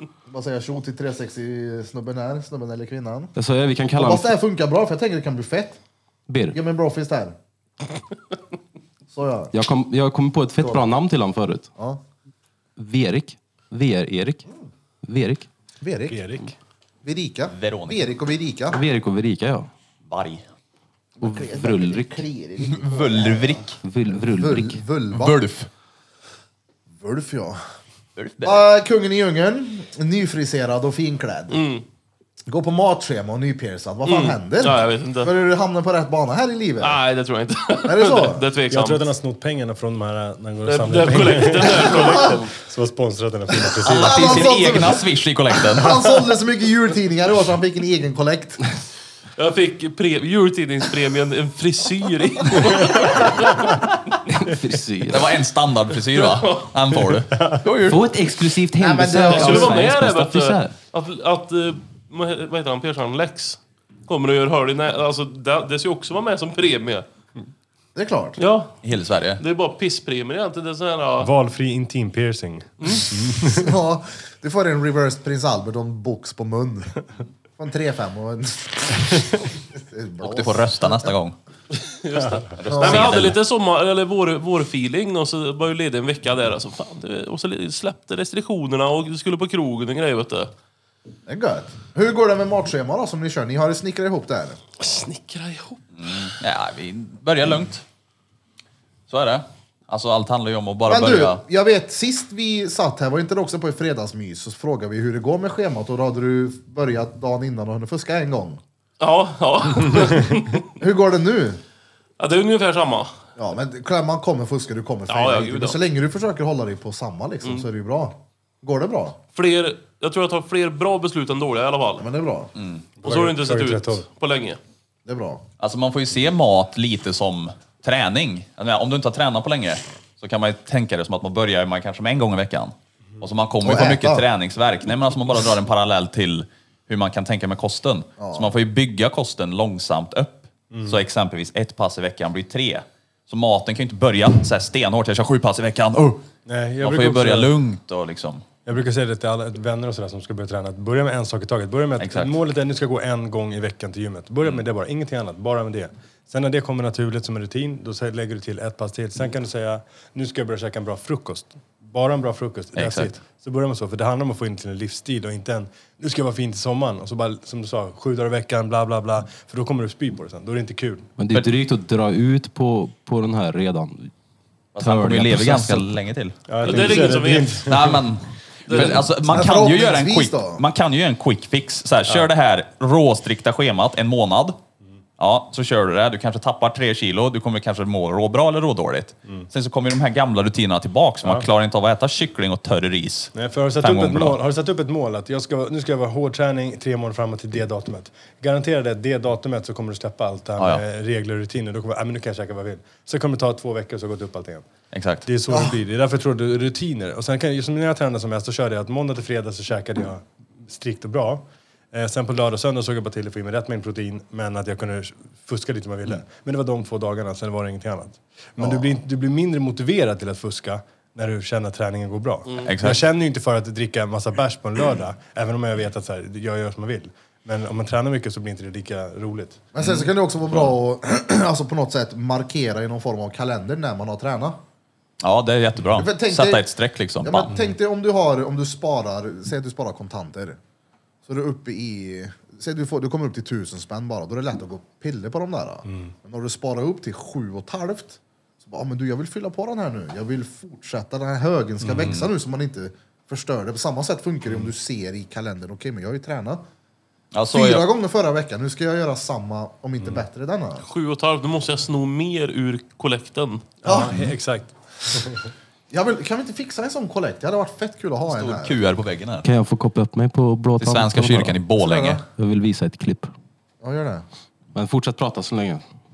Bara säga tjo till 360 snubben här, snubben eller kvinnan. Jag sa, ja, vi kan kalla Hoppas det honom här funkar bra för jag tänker det kan bli fett. Bir. Ge mig en brofist här. Så ja. Jag kom, jag kom på ett fett bra namn till honom förut. ja. Verik. VR-Erik. Verik. Verik. Erik. Verika. Veronica. Verik och Verika. Verik och Verika, ja. Varg. Vrulrik. Völvrik. Vrulrik. Vul, vulva. Vulf ja. Uh, kungen i djungeln, nyfriserad och finklädd. Gå på matschema och nypiercad. Vad fan händer? Ja, jag vet inte. Börjar du hamna på rätt bana här i livet? Nej, det tror jag inte. Är det så? det, det är Jag tveksamt. tror att den har snott pengarna från de här när han går och Det, samlar det, pengar. kollekten där. Kollekten som har sponsrat den här fina frisyren. Han sin sålde- egna swish i kollekten. Han sålde så mycket jultidningar i år så han fick en egen kollekt. Jag fick pre- jultidningspremien en frisyr i. Frisyr. Det var en standardfrisyr va? Han får du. Få ett exklusivt hembesök det- Jag av skulle vara med Sveriges där bästa vet du. frisör. Att, att eh, vad heter han, Persson Lex kommer och gör hål i nä- Alltså det, det ska ju också vara med som premie. Det är klart. Ja, I hela Sverige. det är bara pisspremier egentligen. Det är sån här... Valfri intim piercing. Ja, du får en reversed prins Albert och en box på mun. Från 3-5 och en... Och du får rösta nästa gång. Nej, men jag hade lite sommar, eller vår, vårfeeling och så var jag ledig en vecka där. Alltså, fan, det, och så släppte restriktionerna och skulle på krogen och grejer vet du. Det är gött. Hur går det med matschema då som ni kör? Ni har snickrat ihop det här? Snickra ihop. Ja, vi börjar lugnt. Så är det. Alltså allt handlar ju om att bara Men du, börja. jag vet sist vi satt här, var inte det också på ett fredagsmys? Så frågade vi hur det går med schemat och då hade du börjat dagen innan och hunnit fuska en gång. Ja, ja. Hur går det nu? ja. Det är ungefär samma. Ja, men man kommer fuska, du kommer Ja, fejla ja, lite. gud, Men ja. så länge du försöker hålla dig på samma liksom, så är det ju bra. Går det bra? Fler, jag tror jag tar fler bra beslut än dåliga i alla fall. Ja, men det är bra. Och så har det inte sett ut håll. på länge. Det är bra. Alltså man får ju se mat lite som träning. Om du inte har tränat på länge så kan man ju tänka det som att man börjar man kanske med en gång i veckan. Och så man kommer ju äta. mycket träningsverk. Nej men alltså man bara drar en parallell till hur man kan tänka med kosten. Så man får ju bygga kosten långsamt upp. Så exempelvis ett pass i veckan blir tre. Så maten kan ju inte börja så här stenhårt, jag kör sju pass i veckan. Oh! Nej, jag Man får ju börja lugnt och liksom. Jag brukar säga det till alla vänner och sådär som ska börja träna. Att börja med en sak i taget. Börja med att Exakt. målet är att ni ska gå en gång i veckan till gymmet. Börja med det bara, ingenting annat. Bara med det. Sen när det kommer naturligt som en rutin, då lägger du till ett pass till. Sen kan du säga, nu ska jag börja käka en bra frukost. Bara en bra frukost. That's Exakt. it. Så börjar man så, för det handlar om att få in till en livsstil och inte en, nu ska jag vara fin till sommaren. Och så bara, som du sa, sju dagar i veckan, bla bla bla. För då kommer du spy på det sen. Då är det inte kul. Men det är drygt att dra ut på, på den här redan Fast han kommer ju leva ganska länge till. Ja, Det är det ingen som vet. inte- Nej, men, för, alltså, man, Men kan ju göra en quick, då. man kan ju göra en quick fix. Så här, Kör det här råstrikta schemat en månad. Ja, så kör du det. Du kanske tappar tre kilo. Du kommer kanske må råbra eller rådåligt. Sen så kommer de här gamla rutinerna tillbaks. Man klarar inte av att äta kyckling och törre ris. Nej, för har, du satt upp ett mål, har du satt upp ett mål att jag ska, nu ska jag vara hård träning tre månader framåt till det datumet. Garantera det, det datumet så kommer du släppa allt det här Ja, ja. med regler och rutiner. Då kommer ah, men nu kan jag käka vad jag vill. Sen kommer det ta två veckor så har jag gått upp allt igen. Exakt. Det är så det blir. Det är därför jag tror är rutiner. Och sen kan, just som när jag tränade som mest så körde jag att måndag till fredag så käkade jag strikt och bra. Eh, sen på lördag och söndag såg jag bara till att få i mig rätt mängd protein men att jag kunde fuska lite om jag ville. Men det var de två dagarna, sen var det ingenting annat. Men du, blir, du blir mindre motiverad till att fuska när du känner att träningen går bra. Exakt. Jag känner ju inte för att dricka en massa bärs på en lördag, även om jag vet att så här, jag gör som jag vill. Men om man tränar mycket så blir inte det lika roligt. Men sen så kan det också vara bra att alltså på något sätt markera i någon form av kalender när man har tränat. Ja, det är jättebra. Sätta dig- ett streck liksom. Ja, tänk dig om du, har, om du sparar, säg att du sparar kontanter. Så är du uppe i, säg du, får, du kommer upp till tusen spänn bara, då är det lätt att gå och pilla på de där. Men när du sparar upp till sju och ett halvt, så bara, ah, men du jag vill fylla på den här nu. Jag vill fortsätta, den här högen ska växa nu så man inte förstör det. På samma sätt funkar det om du ser i kalendern, okej men jag har ju tränat Ja, så är fyra jag. gånger förra veckan, nu ska jag göra samma, om inte bättre denna. Sju och ett halvt, då måste jag sno mer ur kollekten. Ja, exakt. Jag vill, kan vi inte fixa en sån kollekt? Det hade varit fett kul att ha en Stor här. QR på väggen här. Kan jag få koppla upp mig på blå Till Svenska kyrkan i Borlänge. Jag vill visa ett klipp. Ja, gör det. Men fortsätt prata så länge.